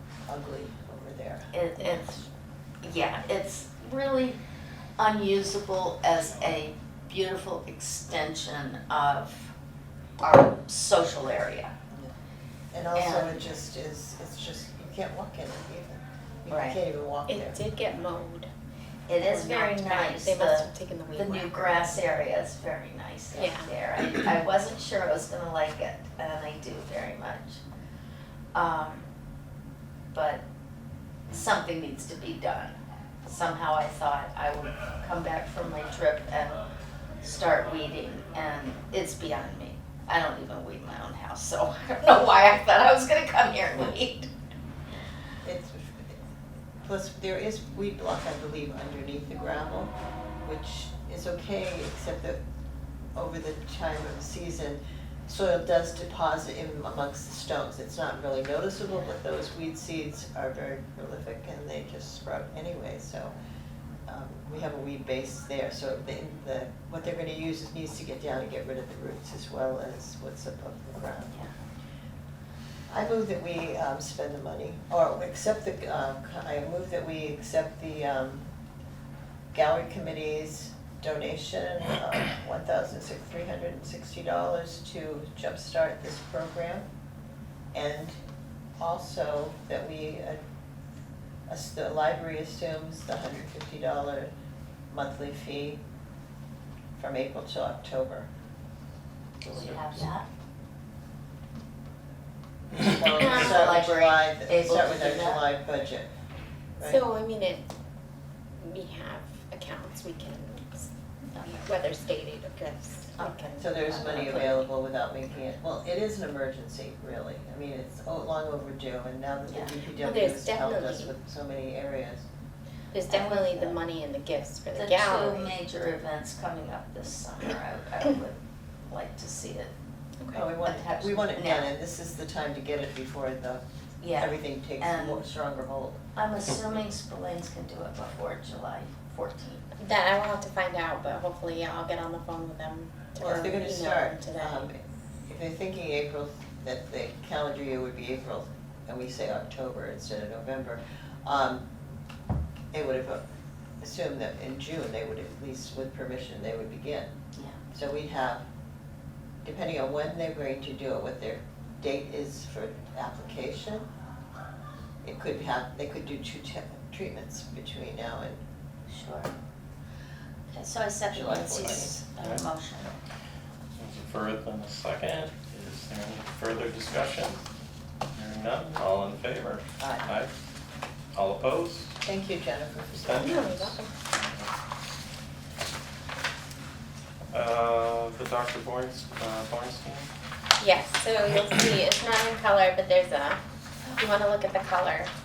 ugly over there. It, it's, yeah, it's really unusable as a beautiful extension of our social area. And also And- it just is, it's just, you can't walk in it even. Right. You can't even walk there. It did get mowed. It is Or very knocked back. nice, They must the, have taken the weed the new whacker. grass area is very nice up Yeah. there. I, I wasn't sure I was gonna like it, and I do very much. Um, but something needs to be done. Somehow I thought I would come back from my trip and start weeding, and it's beyond me. I don't even weed my own house, so I don't know why I thought I was gonna come here and weed. It's, plus there is weed block, I believe, underneath the gravel, which is okay, except that over the time of season, soil does deposit in amongst the stones. It's not really noticeable, but those weed seeds are very prolific and they just sprout anyway, so. Um, we have a weed base there, so the, the, what they're gonna use is needs to get down and get rid of the roots as well as what's above the ground. Yeah. I move that we um, spend the money, or accept the, uh, co- I move that we accept the um, gallery committee's donation of one thousand six, three hundred and sixty dollars to jumpstart this program. And also that we, uh, as the library assumes the hundred fifty dollar monthly fee from April to October. Do we have that? So we start And with the library July, able start to with our do that? July budget, right? So, I mean, it, we have accounts, we can, um, whether stated or just, we can. So there's money available without making it, well, it is an emergency, really, I mean, it's o- long overdue, and now that Yeah. the DPW Well, there's has helped us definitely- with so many areas. There's definitely the money and the gifts for The the two gallery. major events coming up this summer, I, I would like to see it, Oh, we want, Attached we want it done, now. and this is the time to get it before the, yeah. everything takes And- more, stronger hold. I'm assuming Spillane's can do it before July fourteenth. That I will have to find out, but hopefully I'll get on the phone with them Well, tomorrow, if they're email gonna them start, today. um, if they're thinking April, that the calendar year would be April, and we say October instead of November, um, they would have uh, assumed that in June, they would at least, with permission, they would begin. Yeah. So we have, depending on when they're going to do it, what their date is for application, it could have, they could do two te- treatments between now and, Sure. Okay, so I second July Lindsay's uh, Okay. motion. There's a first and a second. Is there any further discussion? Hearing none, all in favor? uh, Aye. All opposed? thank you, Jennifer. for saying No, you're Abstentions? welcome. Uh, the Dr. Born's, uh, Bornstein? Yes, so you'll see, it's not in color, but there's a, if you wanna look at the color,